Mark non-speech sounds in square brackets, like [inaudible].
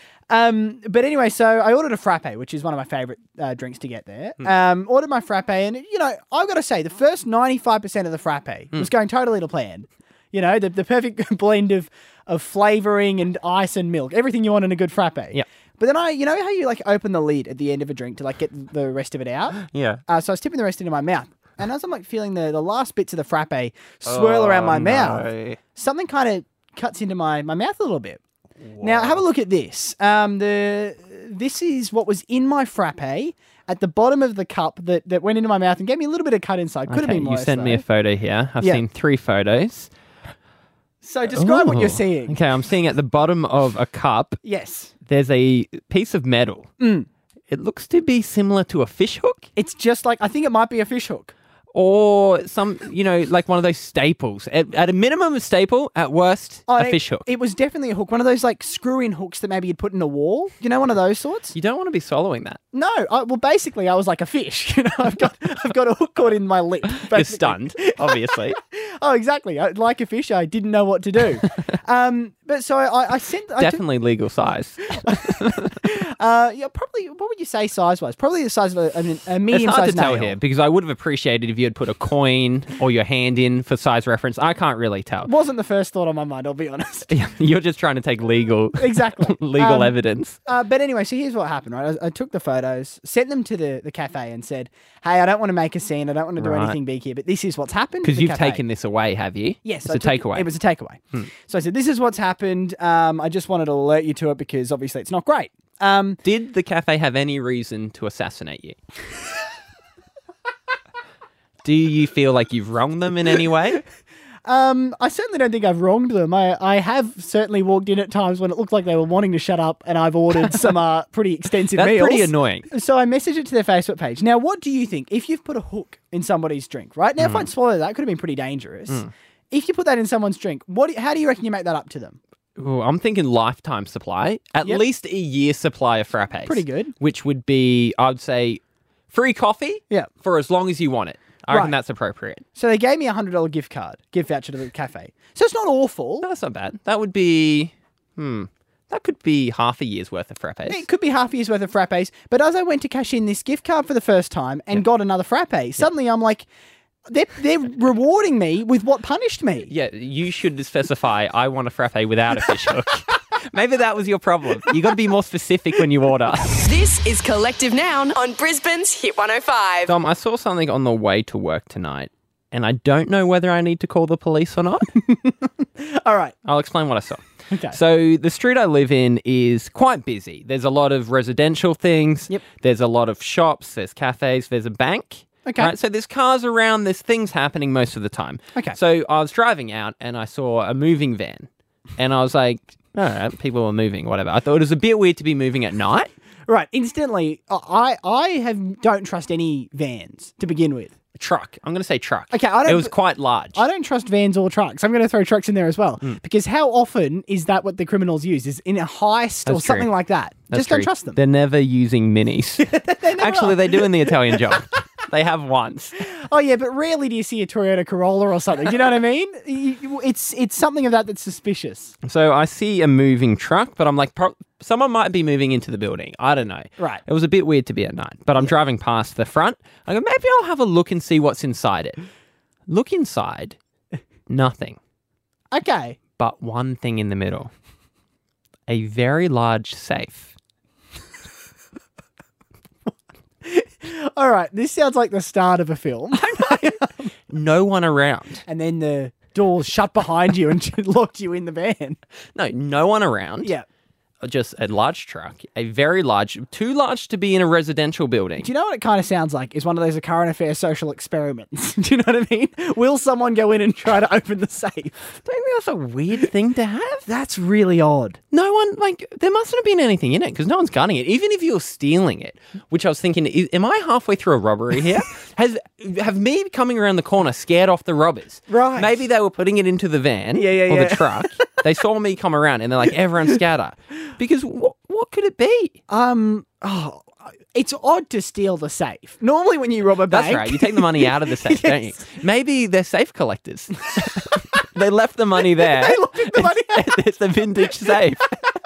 Um, but anyway, so I ordered a frappe, which is one of my favorite uh, drinks to get there. Hmm. Um, ordered my frappe, and you know, I've got to say, the first ninety-five percent of the frappe Hmm. was going totally to plan. You know, the, the perfect [laughs] blend of of flavoring and ice and milk, everything you want in a good frappe. Yeah. But then I, you know how you like open the lid at the end of a drink to like get the rest of it out. Yeah. Uh, so I was tipping the rest into my mouth. And as I'm like feeling the, the last bits of the frappe swirl around Oh, my mouth, something kind of cuts into my, my mouth a little bit. Now have a look at this. Um, the this is what was in my frappe at the bottom of the cup that, that went into my mouth and gave me a little bit of cut inside. Could have Okay, been you worse. sent me a though. photo here. I've Yeah. seen three photos. so describe what Ooh. you're seeing. Okay, I'm seeing at the bottom of a cup, Yes, there's a piece of metal. Mm. It looks to be similar to a fish hook it's just like I think it might be a fish hook. or some, you know, like one of those staples. At, at a minimum, a staple, at worst, Oh, a it- fish hook. It was definitely a hook, one of those like screw-in hooks that maybe you'd put in a wall. You know, one of those sorts. you don't want to be swallowing that. No, I, well, basically, I was like a fish. [laughs] You know, I've got I've got a hook caught in my lip. You're basically. stunned, [laughs] obviously. Oh, exactly. I, like a fish, I didn't know what to [laughs] do. um, but so I, I sent. I took, Definitely legal [laughs] size. uh, yeah, probably. What would you say size wise? Probably the size of a, a, a It's medium hard to sized tell nail. here because I would have appreciated if you had put a coin or your hand in for size reference. I can't really tell. Wasn't the first thought on my mind. I'll be [laughs] honest. [laughs] You're just trying to take legal, Exactly. [laughs] legal Um, evidence. Uh, but anyway, so here's what happened, right? I, I took the photos, sent them to the, the cafe, and said, "Hey, I don't want to make a scene. I don't want to do Right. anything big here, but this is what's happened." at Because the you've cafe." taken this away, have you? Yes, it's I a took- takeaway. Hmm. It was a takeaway. So I said, "This is what's happened. Um, I just wanted to alert you to it because obviously it's not great." Um, Did the cafe have any reason to [laughs] assassinate you? Do you feel like you've wronged them in any way? I certainly don't think I've wronged them. I, I have certainly walked in at times when it looked like they were wanting to shut up, and I've ordered some [laughs] uh, pretty extensive That's meals. pretty annoying. So I messaged it to their Facebook page. Now, what do you think if you've put a hook in somebody's drink? Right now, Hmm. if I'd swallowed that, could have been pretty dangerous. If you put that in someone's drink, what? do- How do you reckon you make that up to them? Ooh, I'm thinking lifetime supply, at Yep. least a year supply of frappes. Pretty good. Which would be, I'd say, free coffee. Yeah. For as long as you want it. I Right. reckon that's appropriate. So they gave me a hundred dollar gift card, gift voucher to the cafe. So it's not awful. No, that's not bad. That would be, hmm, that could be half a year's worth of frappes. It could be half a year's worth of frappes. But as I went to cash in this gift card for the first time and got another frappe, suddenly I'm like, they're, they're rewarding me with what punished me. Yeah, you should specify. I want a frappe without a fish hook. [laughs] Maybe that was your problem. You got to be more specific when you order. This is Collective Noun on Brisbane's Hit 105. Dom, I saw something on the way to work tonight, and I don't know whether I need to call the police or not. [laughs] All right. I'll explain what I saw. [laughs] Okay. So the street I live in is quite busy. There's a lot of residential things. Yep. There's a lot of shops. There's cafes. There's a bank. Okay. Right? So there's cars around, there's things happening most of the time. Okay. So I was driving out and I saw a moving van, and I was like, all right, people were moving, whatever. I thought it was a bit weird to be moving at night. Right, instantly, I I have don't trust any vans to begin with. A truck. I'm going to say truck. Okay, I don't- It was quite large. I don't trust vans or trucks. I'm going to throw trucks in there as well Mm. because how often is that what the criminals use? Is in a heist or That's true. something like that? That's Just don't true. trust them. They're never [laughs] using minis. Actually, they do in the Italian job. they have once. Oh yeah, but rarely do you see a Toyota Corolla or something. You know what I [laughs] mean? You- you- It's it's something of that that's suspicious. So I see a moving truck, but I'm like, pro- someone might be moving into the building. I don't know. Right. It was a bit weird to be at night, but I'm driving past the front. I go, maybe I'll have a look and see what's inside it. Look [laughs] inside, nothing Okay. but one thing in the middle a very large safe. All right. This sounds like the start of a [laughs] film. No one around. and then the door shut behind you and [laughs] locked you in the van. No, no one around. Yeah. Just a large truck, a very large, too large to be in a residential building. Do you know what it kind of sounds like? Is one of those current affairs social experiments. [laughs] Do you know what I mean? Will someone go in and try to open the safe? Don't you think that's a weird thing to have? That's really odd. No one, like, there mustn't have been anything in it because no one's gunning it. Even if you're stealing it, which I was thinking, is, am I halfway through a [laughs] robbery here? Has have me coming around the corner scared off the robbers? Right. Maybe they were putting it into the van Yeah, yeah, or yeah. [laughs] the truck. they saw me come around and they're like, everyone scatter. Because what what could it be? Um. Oh, it's odd to steal the safe. Normally, when you rob a That's bank, [laughs] right. You take the money out of the safe, don't you? Maybe they're safe collectors. [laughs] they left [laughs] the money there. They [laughs] looked at the [laughs] money. it's the vintage safe.